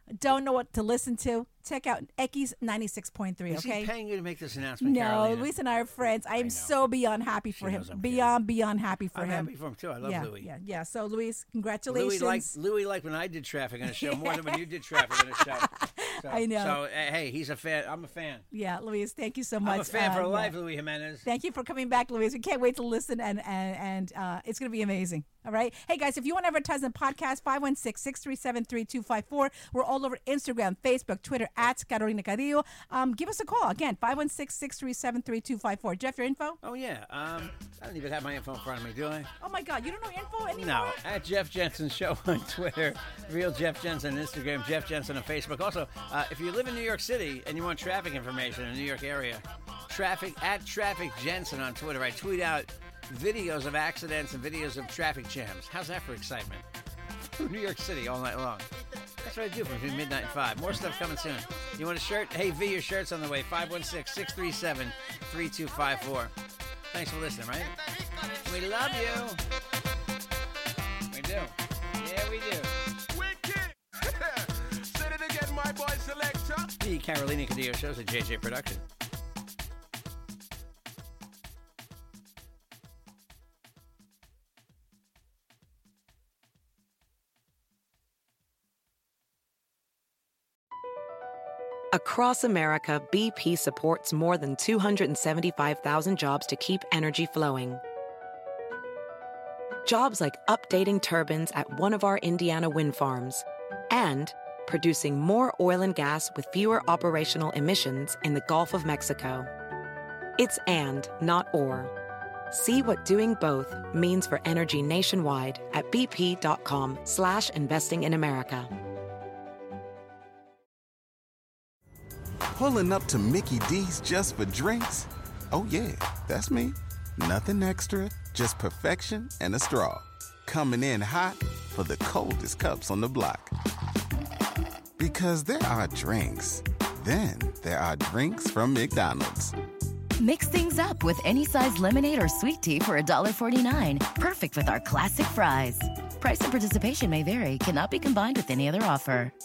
Don't know what to listen to. Check out Ecky's 96.3. Is Okay. he paying you to make this announcement, no, Carolina? Luis and I are friends. I am so beyond happy for him. knows I'm kidding. Beyond, beyond happy for I'm him. happy for him too. I love yeah, Louis. yeah, yeah. So, Luis, Louis congratulations. liked Louis liked when I did traffic on a show more than when you did traffic on a show. So, I know. So uh, hey, he's a fan. I'm a fan. yeah, Luis, thank you so much. I'm a fan Uh, for yeah. life, Louis Jimenez. Thank you for coming back, Louise. We can't wait to listen, and and, and uh, it's going to be amazing. All right. Hey, guys, if you want to advertise on the podcast, 516 637 3254. We're all over Instagram, Facebook, Twitter, at Carolina Cadillo. Um, give us a call. Again, 516 637 3254. Jeff, your info? Oh yeah. Um, I don't even have my info in front of me, do I? Oh, my God. You don't know your info anymore? No, at Jeff Jensen Show on Twitter, Real Jeff Jensen on Instagram, Jeff Jensen on Facebook. Also, uh, if you live in New York City and you want traffic information in the New York area, traffic at Traffic Jensen on Twitter. I tweet out videos of accidents and videos of traffic jams. How's that for excitement? New York City all night long. That's what I do from between midnight and 5. More stuff coming soon. You want a shirt? Hey, V, your shirt's on the way. 516 637 3254. Thanks for listening, right? We love you. We do. Yeah, we do. Wicked. Say it again, my boy selector. The Carolina Cadillo Show's a JJ production. Across America, BP supports more than 275,000 jobs to keep energy flowing. Jobs like updating turbines at one of our Indiana wind farms and producing more oil and gas with fewer operational emissions in the Gulf of Mexico. It's and, not or. See what doing both means for energy nationwide at bp.com slash investing in America. Pulling up to Mickey D's just for drinks? Oh, yeah, that's me. Nothing extra, just perfection and a straw. Coming in hot for the coldest cups on the block. Because there are drinks, then there are drinks from McDonald's. Mix things up with any size lemonade or sweet tea for $1.49. Perfect with our classic fries. Price and participation may vary, cannot be combined with any other offer.